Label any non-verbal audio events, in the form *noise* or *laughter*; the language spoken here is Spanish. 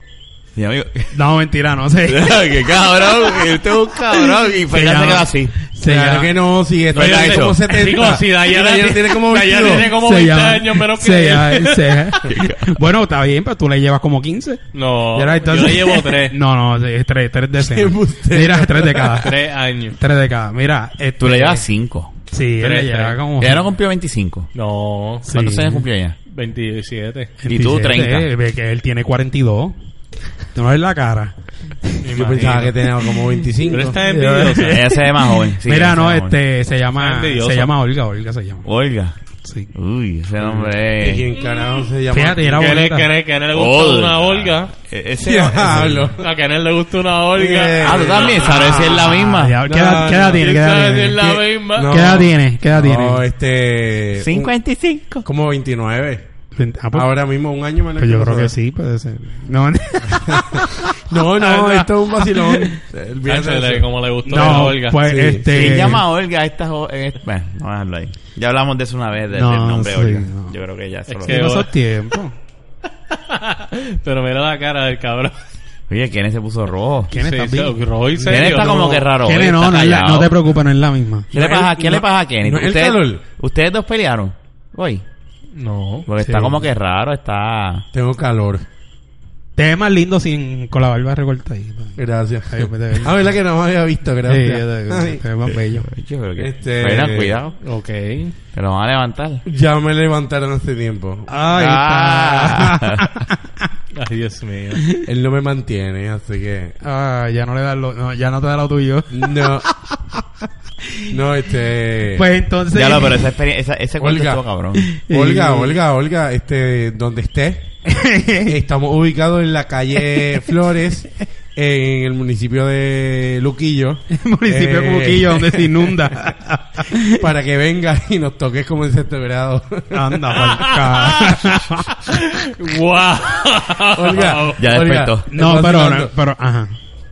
Mi amigo. No, mentira, no sé. Qué cabrón. Usted es un cabrón. Y Se Fernández llama- quedó así. Se claro llama- que no, si esto Pero es eso- como 70. Digo, si Dayana Dayana tiene- tiene como Dayana 22. tiene como se 20 llama- años menos que se él. llama- se- Bueno, está bien, pero tú le llevas como 15. No, Y ahora entonces- yo le llevo tres. No, *laughs* no, de- tres, tres decenas. Qué bustero. Mira, tres de cada. tres años. Tres de cada. Mira, este, Tú le llevas 5. Sí, él Tres, le lleva tres. como. Ella no cumplió 25. No, Sí. ¿Cuántos años cumplió ella? 27. Y tú, 30. eh, ve que él tiene 42. Tú no ves la cara. Yo pensaba que tenía como 25. Pero está envidiosa. Ella se ve más joven. *laughs* Sí, Mira, ella se no, ve más joven. este, se llama, Está envidioso. se llama Olga, Olga se llama. Olga. Sí. Uy, ese ¿Y nombre es... quién carajo se llama? Fíjate, *laughs* era Que le, bonita. que le- que le gusta una Olga. E- *laughs* Ese, *laughs* Diablo. A que le gusta una Olga. Eh, Ah, tú también sabes si es la misma. Ah, diablo, ¿Qué No, edad, qué edad no. tiene? ¿Quién ¿Qué edad sabe si es tiene? la ¿Qué- misma? no. ¿Qué edad tiene? ¿Qué edad No, tiene? este. 55. un- como 29. Ah, pues, Ahora mismo, un año menos. pues yo nosotros. creo que sí, puede ser. No, *laughs* No, no, Ah, esto es un vacilón. El viernes Cáchale, de eso. como le gustó una no, Olga. pues Sí. este. ¿Quién llama a Olga a esta jo- eh, Bueno, no vamos a dejarlo ahí. Ya hablamos de eso una vez, del, No, del nombre sí, Olga. no. Yo creo que ya solo... que- ¿Qué pasó tiempo? Pero mira la cara del cabrón. Oye, ¿quién se puso rojo? ¿Quién Sí, está sí, bien? Roy se ¿Quién dio, está no. como que raro? ¿Quién hoy? es? no, Está no, es la- callado. no te preocupes, no es la misma. ¿Qué le No, pasa, el- ¿qué le no- pasa a Kenny? no, el ¿Ustedes, calor. ¿Ustedes dos pelearon hoy? No. Porque Sí. está como que raro, está... Tengo calor. Te ves más lindo sin con la barba recortada ahí. Gracias. Ay, me te- Ah, verdad que no me había visto, Sí, gracias. ya te- Ay. te ves más bello. Oye, pero que- Este- Fernan, cuidado. Ok. Te lo van a levantar. Ya me levantaron hace tiempo. Ay, Ay, Dios mío. Él no me mantiene, así que. *laughs* Ah, ya no le das lo, no, ya no te da lo tuyo. No. No, este. Pues entonces. *laughs* Ya lo, pero esa experiencia, esa- ese cuento Olga. estuvo cabrón. Olga, Eh. Olga, Olga, este, donde esté. Estamos ubicados en la *laughs* calle Flores, en el municipio de Luquillo. *laughs* el municipio de Eh, Cuquillo donde se inunda. Para que venga y nos toques como este en sexto *laughs* grado. Anda, pa'l ca- ¡Wow! Olga, Ya Olga, despertó. No, estás pero, vacilando. no, pero, ajá.